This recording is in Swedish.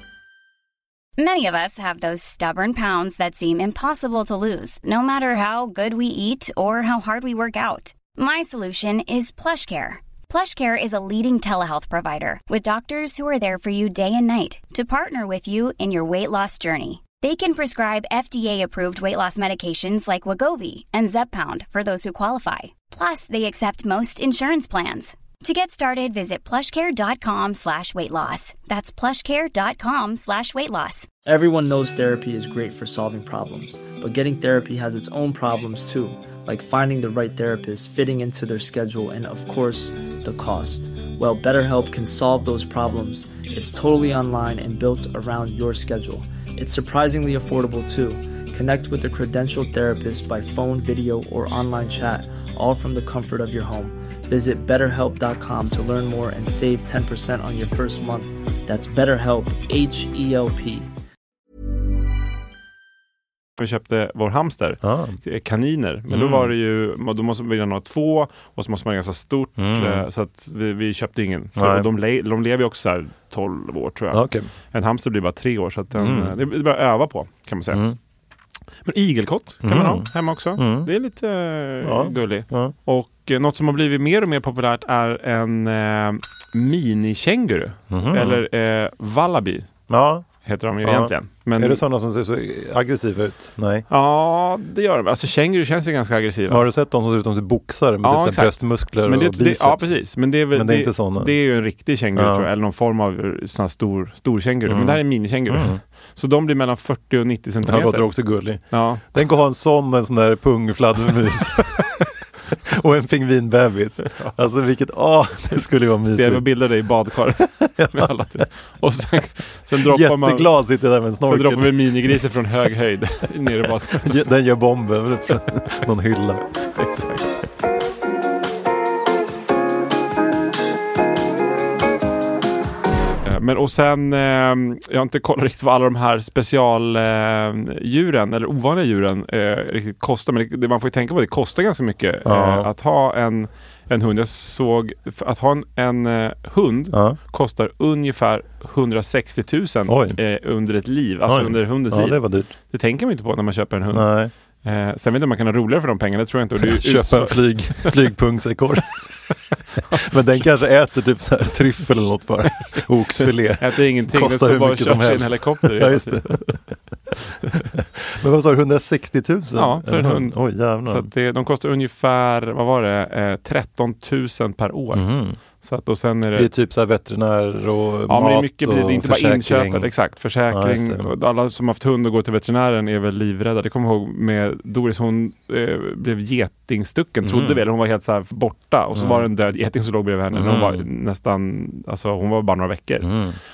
Many of us have those stubborn pounds that seem impossible to lose, no matter how good we eat or how hard we work out. My solution is PlushCare. PlushCare is a leading telehealth provider with doctors who are there for you day and night to partner with you in your weight loss journey. They can prescribe FDA-approved weight loss medications like Wagovi and Zepbound for those who qualify. Plus, they accept most insurance plans. To get started, visit plushcare.com slash weight loss. That's plushcare.com slash weight loss. Everyone knows therapy is great for solving problems, but getting therapy has its own problems too, like finding the right therapist, fitting into their schedule, and of course, the cost. Well, BetterHelp can solve those problems. It's totally online and built around your schedule. It's surprisingly affordable too. Connect with a credentialed therapist by phone, video, or online chat, all from the comfort of your home. Visit betterhelp.com to learn more and save 10% on your first month. That's BetterHelp, H E L P. vi köpte vår hamster, Ja. kaniner. Men Mm. då var det ju, då måste man ha två och så måste man ha ganska stort. eh, Så att vi, vi köpte ingen. Mm. Nej. För och de, le, de lever ju också så här 12 år tror jag. Ja, okej. Mm. En hamster blir bara tre år så att den, eh, det är bara att öva på kan man säga. Men igelkott kan man ha hemma också. Det är lite eh, gullig. Mm. Ja. Och eh, något som har blivit mer och mer populärt är en eh, minikänguru. Eller eh, wallaby Ja. heter de ju Mhm. Ja. egentligen. Men, Är det sådana som ser så aggressiva ut? Nej. Ja, det gör de. Alltså känguru känns ju ganska aggressiva. Har du sett de som ser ut som typ boxare med Ja, typ så här exakt. bröstmuskler Men det, och biceps? det, ja, precis. Men det är, väl, Men det är inte såna. Det är ju en riktig känguru Ja. tror jag, eller någon form av eh, sån här stor, stor känguru. Men det här är en minikänguru. Så de blir mellan 40 och 90 Den Mm. här låter centimeter. också gullig. Ja, Tänk att ha en sån, en sån där pungfladdermus. och en pingvinbebis. Alltså vilket, åh, det skulle ju vara ser jag på mysigt. bilder där i badkaret. med alla typ. Och sen, sen droppar man... Jätteglad sitter jag där med en Sen droppar vi snorkel. minigrisen från hög höjd ner i badkaret. Ge- Den gör bomben från någon hylla. Exakt. Eh, Men och sen, eh, jag har inte kollat riktigt vad alla de här specialdjuren, eh, djuren, eller ovanliga djuren, eh, riktigt kostar. Men det, det man får ju tänka på, det kostar ganska mycket Ja. eh, att ha en, en hund. Jag såg, för att ha en, en eh, hund Ja. kostar ungefär 160 000 Oj. eh, under ett liv. Alltså Oj. under hundens Ja, liv. det Det, var dyrt. tänker man ju inte på när man köper en hund. Nej. Eh, sen vet jag om man kan ha roligare för de pengarna, det tror jag inte. Och det är ju Köpa en utslag- flyg, flygpungsekorre. Men den kanske äter typ så här tryffel eller något bara. Oxfilé. Äter ingenting, Kostar Kostar hur så bara mycket som köper sig en helst. helikopter. Ja, just det. Men vad sa du, 160 000? Ja, för en hund. Oj, jävlar. Så att det, de kostar ungefär, vad var det, eh, 13 000 per år. Mhm. Så att, och sen är Det är det, typ så här veterinär och ja, mat men det är mycket, och blir det inte bara försäkring. inköpet, exakt. Ja, just Försäkring. det. och alla som haft hund och går till veterinären är väl livrädda. Det kommer jag ihåg med Doris, hon eh, blev getingstucken, Mhm. trodde vi. Eller hon var helt så här Mm. Mhm. borta och så var det en död geting som låg bredvid henne. Hon var nästan, alltså hon var bara några veckor.